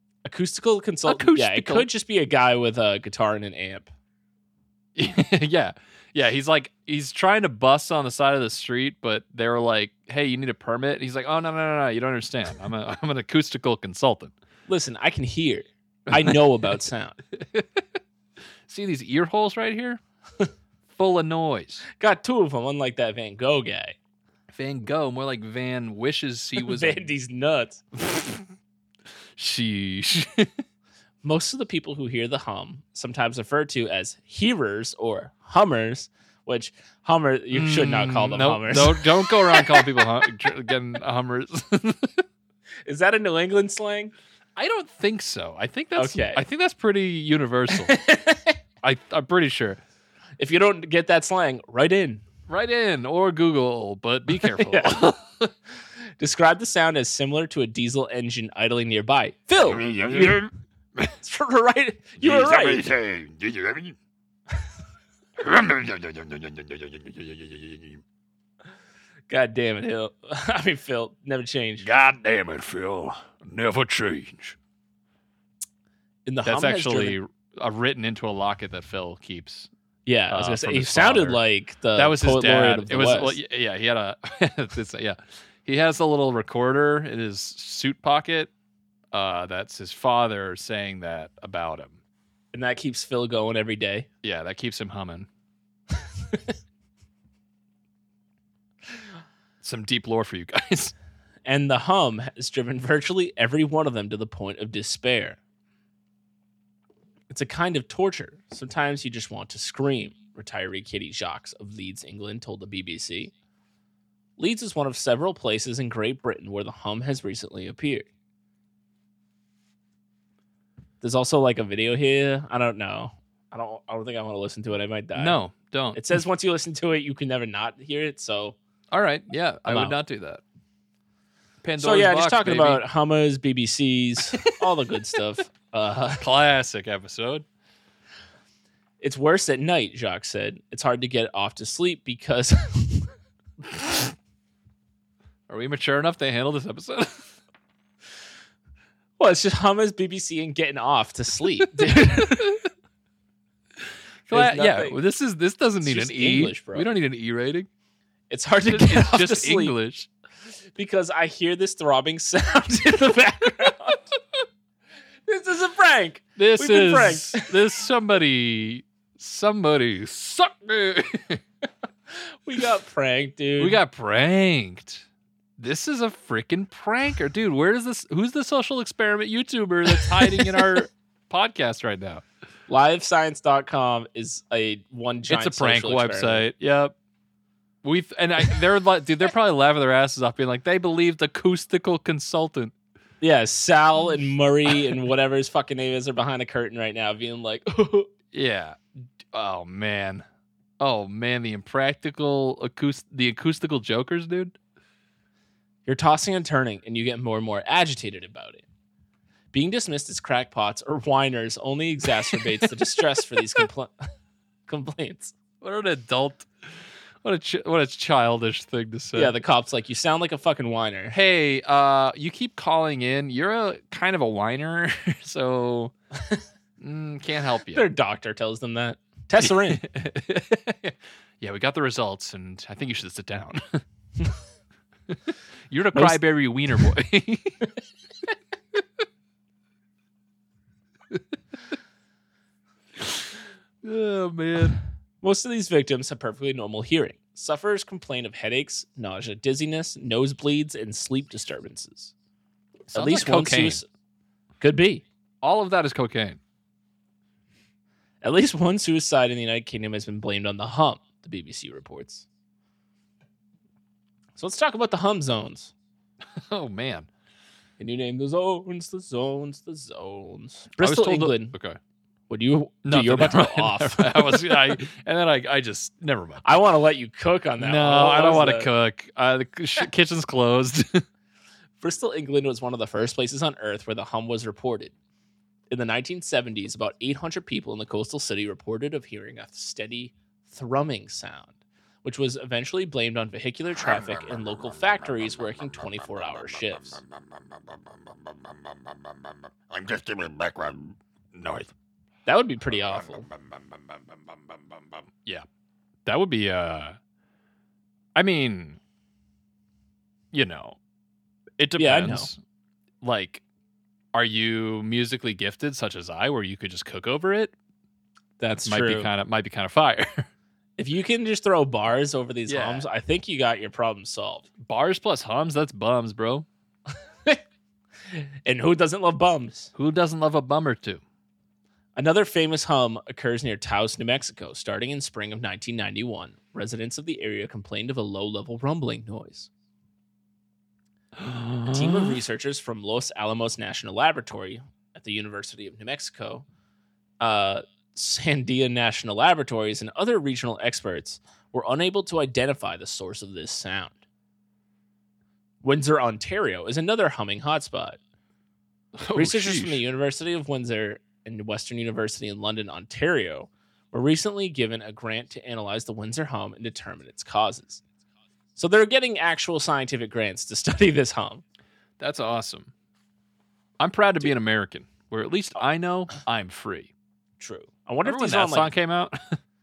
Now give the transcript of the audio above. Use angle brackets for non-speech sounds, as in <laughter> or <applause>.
acoustical consultant. Yeah, it Acoustical. could just be a guy with a guitar and an amp. yeah. Yeah, he's like he's trying to bust on the side of the street, but they were like, "Hey, you need a permit." He's like, "Oh no, no, no, no, you don't understand. I'm a I'm an acoustical consultant. Listen, I can hear. <laughs> I know about sound. See these ear holes right <laughs> here, full of noise." Got two of them, unlike that Van Gogh guy. Van Gogh, more like Van wishes <laughs> he was. a- Vandy's nuts. Sheesh. Most of the people who hear the hum, sometimes referred to as hearers or hummers, which hummer you should not call them no, hummers. Mm, <laughs> Don't don't go around calling people hum- getting hummers. <laughs> Is that a New England slang? I don't think so. I think that's Okay. I think that's pretty <laughs> universal. I I'm pretty sure. if you don't get that slang, write in. Right in or Google, but <laughs> be careful. Yeah. Describe the sound as similar to a diesel engine idling nearby. Phil, <laughs> it's right. You were right. God damn it, Hill. <laughs> I mean, Phil, never change. <laughs> God damn it, Phil. Never change. In the That's hum has driven- actually uh, written into a locket that Phil keeps. yeah. I was uh, gonna say from he his sounded father. like the that was his poet laureate dad. of the It was West. well, y- yeah. He had a <laughs> it's- yeah. He has a little recorder in his suit pocket. Uh, that's his father saying that about him. and that keeps Phil going every day. Yeah, that keeps him <laughs> humming. Some deep lore for you <laughs> guys. And the hum has driven virtually every one of them to the point of despair. It's a kind of torture. Sometimes you just want to scream, retiree Kitty Jacques of Leeds, England, told the BBC. Leeds is one of several places in Great Britain where the hum has recently appeared. There's also like a video here. I don't know. I don't I don't think I want to listen to it. I might die. No, don't. It says once you listen to it, you can never not hear it. So, All right. Yeah, i I'm would out. not do that. Pandora's so yeah, just box, talking baby. about <laughs> Hummers, BBCs, all the good stuff. Uh, classic episode. it's worse at night, Jacques said. It's hard to get off to sleep because <laughs> Are we mature enough to handle this episode? well, it's just Hummers, BBC, and getting off <laughs> to sleep. <laughs> dude. Cla- yeah, nothing. well, this is this doesn't It's need an just E. English, bro. We don't need an E rating. it's hard <laughs> to It's get just, off to just sleep English. because I hear this throbbing <laughs> sound in the background. <laughs> this is a prank. This We've been is this somebody somebody suck me. <laughs> We got pranked, dude. we got pranked. This is a freaking pranker, dude. Where is this? Who's the social experiment YouTuber that's hiding in <laughs> our podcast right now? livescience.com is a one giant it's a prank social experiment. website. Yep. We've and I, they're like, dude, they're probably laughing their asses off, being like, they believed acoustical consultant. Yeah, Sal and Murray and whatever his fucking name is are behind a curtain right now, being like, <laughs> Yeah. D- Oh man. Oh man, the impractical acoust- the acoustical jokers, dude. "You're tossing and turning, and you get more and more agitated about it." Being dismissed as crackpots or whiners only exacerbates the distress for these compl- <laughs> complaints. What an adult. What a ch- what a childish thing to say. yeah, the cops like, "You sound like a fucking whiner." hey, uh, you keep calling in. You're a kind of a whiner, <laughs> <laughs> so mm, can't help you. Their doctor tells them that. Tesserin. <laughs> yeah, we got the results, and I think you should sit down. <laughs> You're a Most- cryberry wiener boy. oh man. Most of these victims have perfectly normal hearing. Sufferers complain of headaches, nausea, dizziness, nosebleeds, and sleep disturbances. At least one cocaine. suicide could be. <laughs> All of that is cocaine. At least one suicide in the United Kingdom has been blamed on the hum, the BBC reports. So let's talk about the hum zones. Oh man. Can you name the zones, the zones, the zones? I was Bristol, told to- England. okay. would you? No, Nothing, you're about to never go <laughs> mind, off. never mind. I was. I, and then I. I just. Never mind. I want to let you cook on No, that. I don't want to cook. cook. Uh, the <laughs> k- sh- kitchen's closed. <laughs> Bristol, England was one of the first places on Earth where the hum was reported. In the 1970s, about 800 people in the coastal city reported of hearing a steady thrumming sound, which was eventually blamed on vehicular traffic and local factories working 24 hour shifts. I'm just doing background noise. <laughs> That would be pretty awful. Yeah. That would be uh I mean you know it depends. Yeah, I know. Like are you musically gifted such as I where you could just cook over it? That's might true. be kind of might be kind of fire. <laughs> if you can just throw bars over these Yeah. hums, I think you got your problem solved. Bars plus hums, that's bums, bro. And who doesn't love bums? Who doesn't love a bum or two? Another famous hum occurs near Taos, New Mexico, starting in spring of 1991. Residents of the area complained of a low level rumbling noise. A <gasps> <gasps> team of researchers from Los Alamos National Laboratory at the University of New Mexico, uh, Sandia National Laboratories, and other regional experts were unable to identify the source of this sound. Windsor, Ontario is another humming hotspot. <laughs> Oh, Researchers from sheesh. the University of Windsor and Western University in London, Ontario, were recently given a grant to analyze the Windsor hum and determine its causes. So they're getting actual scientific grants to <laughs> study this hum. That's awesome. I'm proud to be an American, where at least I know I'm free. True. I wonder Remember when if these are that on, song like, came out?